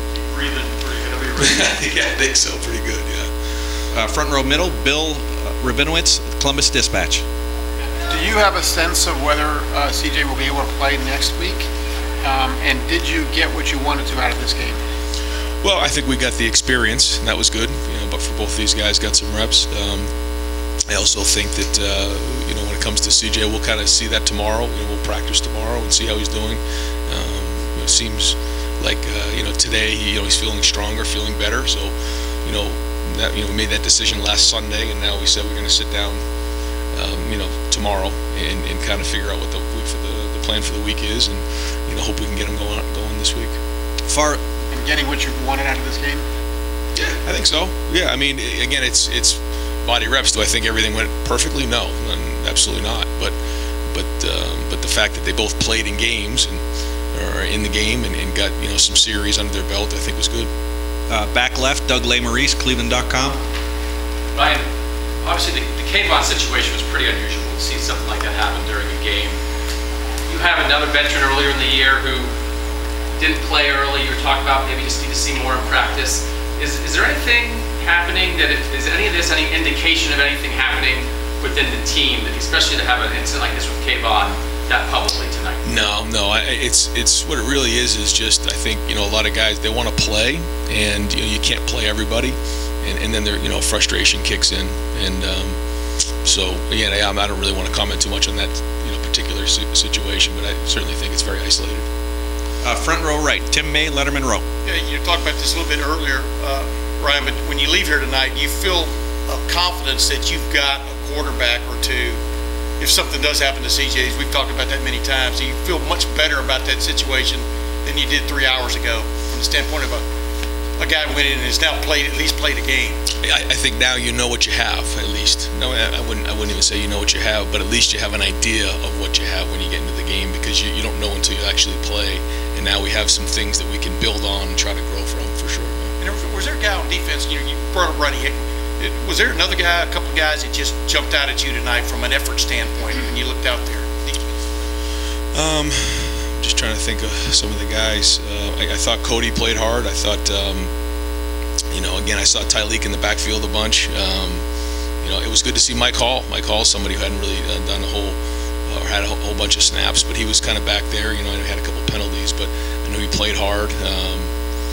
Breathing pretty heavy. Right yeah, I think so. Pretty good. Yeah. Uh, front row middle, Bill uh, Rabinowitz, Columbus Dispatch. Do you have a sense of whether uh, CJ will be able to play next week? Um, and did you get what you wanted to out of this game? Well, I think we got the experience, and that was good. You know, but for both of these guys, got some reps. Um, I also think that uh, you know when it comes to CJ, we'll kind of see that tomorrow. You know, we'll practice tomorrow and see how he's doing. You know, it seems like uh, you know today he, you know he's feeling stronger, feeling better. So you know that you know we made that decision last Sunday, and now we said we're going to sit down, um, you know, tomorrow and, and kind of figure out what the week the, the plan for the week is, and you know hope we can get him going going this week. Far And getting what you wanted out of this game? Yeah, I think so. Yeah, I mean, again, it's it's body reps. Do I think everything went perfectly? No, absolutely not. But but um, but the fact that they both played in games and or in the game and, and got you know some series under their belt, I think was good. uh, back left, Doug Lesmerises, Cleveland.com. Ryan, obviously the, the Kayvon situation was pretty unusual to see something like that happen during a game. You have another veteran earlier in the year who didn't play early. You were talking about maybe just need to see more in practice. Is, is there anything happening that it, is any of this any indication of anything happening within the team, especially to have an incident like this with Kayvon that publicly tonight? No, no, I, it's it's what it really is is just I think you know a lot of guys they want to play and you know you can't play everybody, and, and then their you know frustration kicks in and um, so again I, I don't really want to comment too much on that you know particular situation, but I certainly think it's very isolated. Uh, front row right, Tim May, Lettermen Row. Yeah, you talked about this a little bit earlier, uh, Ryan, but when you leave here tonight, you feel a confidence that you've got a quarterback or two. If something does happen to CJ's, we've talked about that many times, you feel much better about that situation than you did three hours ago from the standpoint of a, a guy who went in and has now played, at least played a game. I, I think now you know what you have at least. No, I, I wouldn't. I wouldn't even say you know what you have, but at least you have an idea of what you have when you get into the game because you, you don't know until you actually play. And now we have some things that we can build on and try to grow from for sure. And was, was there a guy on defense, you, know, you brought up Ronnie Hickman, It- was there another guy, a couple of guys that just jumped out at you tonight from an effort standpoint when you looked out there? Um, just trying to think of some of the guys. Uh, I, I thought Cody played hard. I thought, um, you know, again, I saw Tyleik in the backfield a bunch. Um, you know, it was good to see Mike Hall. Mike Hall, somebody who hadn't really uh, done a whole or had a whole, whole bunch of snaps, but he was kind of back there. You know, he had a couple penalties, but I know he played hard. Um,